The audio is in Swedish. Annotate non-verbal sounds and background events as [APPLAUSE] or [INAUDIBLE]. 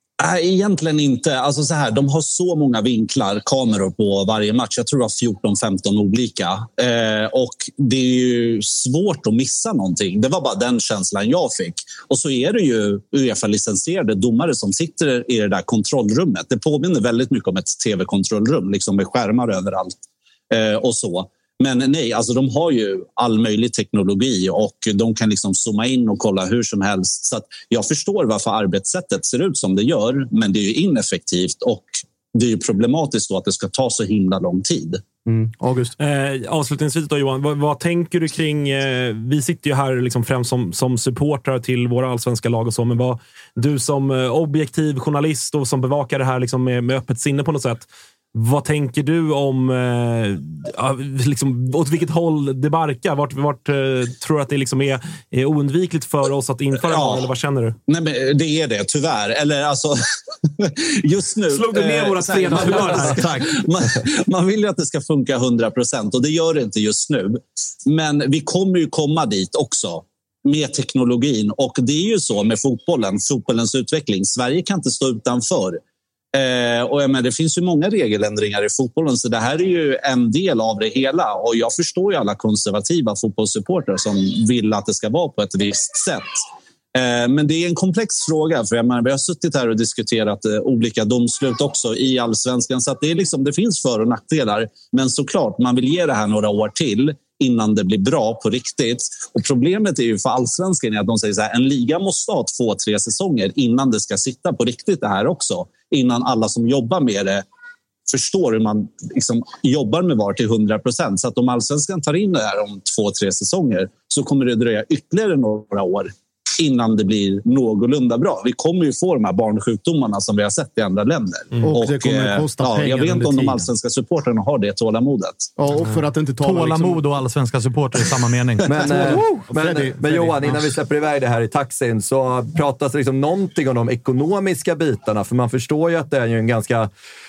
Nej, egentligen inte. Alltså så här, de har så många vinklar, kameror på varje match. Jag tror det var 14-15 olika. Eh, och det är ju svårt att missa någonting. Det var bara den känslan jag fick. Och så är det ju Uefa-licensierade domare som sitter i det där kontrollrummet. Det påminner väldigt mycket om ett tv-kontrollrum liksom med skärmar överallt. Eh, och så. Men nej, alltså de har ju all möjlig teknologi och de kan liksom zooma in och kolla hur som helst. Så att jag förstår varför arbetssättet ser ut som det gör, men det är ju ineffektivt och det är ju problematiskt då att det ska ta så himla lång tid. August? Eh, avslutningsvis då Johan, vad, vad tänker du kring... Eh, vi sitter ju här liksom främst som, som supportrar till våra allsvenska lag och så, men vad, du som eh, objektiv journalist och som bevakar det här liksom med, med öppet sinne på något sätt. Vad tänker du om eh, liksom, åt vilket håll det barkar? Vart, vart eh, tror du att det liksom är, är oundvikligt för oss att införa Ja. Eller vad känner du? Nej, men det är det, tyvärr. Eller alltså, [LAUGHS] just nu... Slog du ner eh, våra fredagshumör här? [LAUGHS] Tack. Man, man vill ju att det ska funka 100 procent och det gör det inte just nu. Men vi kommer ju komma dit också med teknologin. Och det är ju så med fotbollen, fotbollens utveckling. Sverige kan inte stå utanför. Eh, och jag menar, det finns ju många regeländringar i fotbollen, så det här är ju en del av det hela. Och jag förstår ju alla konservativa fotbollssupportrar som vill att det ska vara på ett visst sätt. Eh, Men det är en komplex fråga. För jag menar, vi har suttit här och diskuterat eh, olika domslut också i allsvenskan. Så att det, är liksom, det finns för och nackdelar. Men såklart, man vill ge det här några år till innan det blir bra på riktigt. Och Problemet är ju för allsvenskan är att de säger så här, en liga måste ha två, tre säsonger innan det ska sitta på riktigt det här också. Innan alla som jobbar med det förstår hur man liksom jobbar med VAR till 100 procent. Så att om allsvenskan tar in det här om två, tre säsonger så kommer det dröja ytterligare några år innan det blir någorlunda bra. Vi kommer ju få de här barnsjukdomarna som vi har sett i andra länder. Mm. Och det kommer eh, kosta ja, pengar Jag vet inte om de allsvenska supportrarna har det tålamodet. Ja, och för att inte tala... Tålamod och allsvenska supportrar i samma mening. [LAUGHS] Men, eh, men, Freddy, men Johan, innan vi släpper iväg det här i taxin så pratas det liksom någonting om de ekonomiska bitarna. För man förstår ju att det är ju en ganska